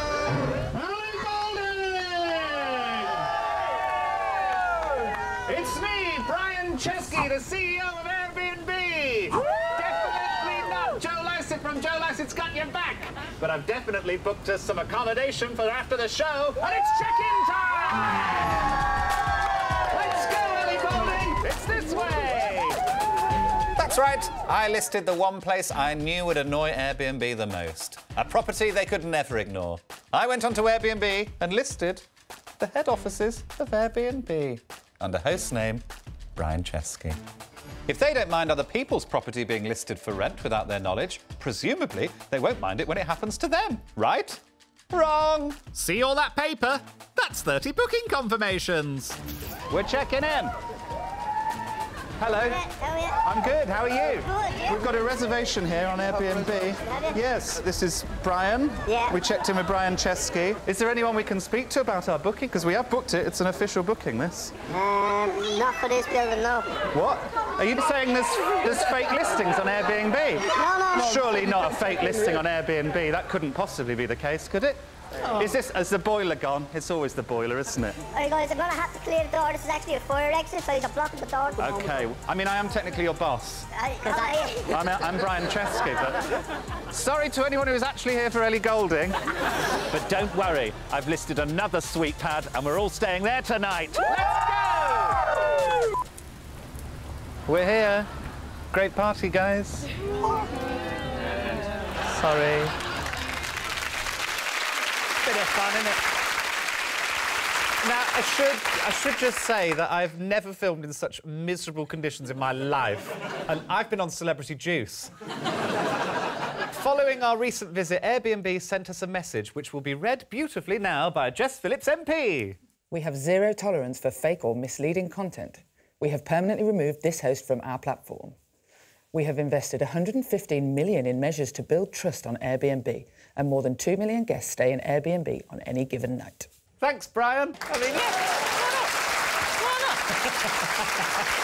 It's me, Brian Chesky, the CEO of Airbnb. Definitely not Joe Lycett from Joe Lycett's Got Your Back. But I've definitely booked us some accommodation for after the show, and it's check-in time! Let's go, Ellie Bowling! It's this way! That's right. I listed the one place I knew would annoy Airbnb the most. A property they could never ignore. I went onto Airbnb and listed the head offices of Airbnb under host name Brian Chesky. If they don't mind other people's property being listed for rent without their knowledge, presumably they won't mind it when it happens to them, right? Wrong! See all that paper? That's 30 booking confirmations. We're checking in. Hello. I'm good. How are you? We've got a reservation here on Airbnb. Yes, this is Brian. Yeah. We checked in with Brian Chesky. Is there anyone we can speak to about our booking? Because we have booked it. It's an official booking, this. Um, not for this building, no. What? Are you saying there's, there's fake listings on Airbnb? No, no, no. Surely not a fake listing on Airbnb. That couldn't possibly be the case, could it? Is this, has the boiler gone? It's always the boiler, isn't it? Oh, Alright guys, I'm gonna have to clear the door. This is actually a fire exit, so you're blocking the door. the moment. Okay. I mean, I am technically your boss. I, I, I'm, I'm Brian Chesky, but sorry to anyone who's actually here for Ellie Goulding. But don't worry, I've listed another sweet pad, and we're all staying there tonight. Let's go! We're here. Great party, guys. Sorry. Bit of fun, innit? Now, I should, I should just say that I've never filmed in such miserable conditions in my life. And I've been on Celebrity Juice. Following our recent visit, Airbnb sent us a message which will be read beautifully now by Jess Phillips MP. We have zero tolerance for fake or misleading content. We have permanently removed this host from our platform. We have invested 115 million in measures to build trust on Airbnb, and more than 2 million guests stay in Airbnb on any given night. Thanks, Brian. I mean, yes, why not? Why not?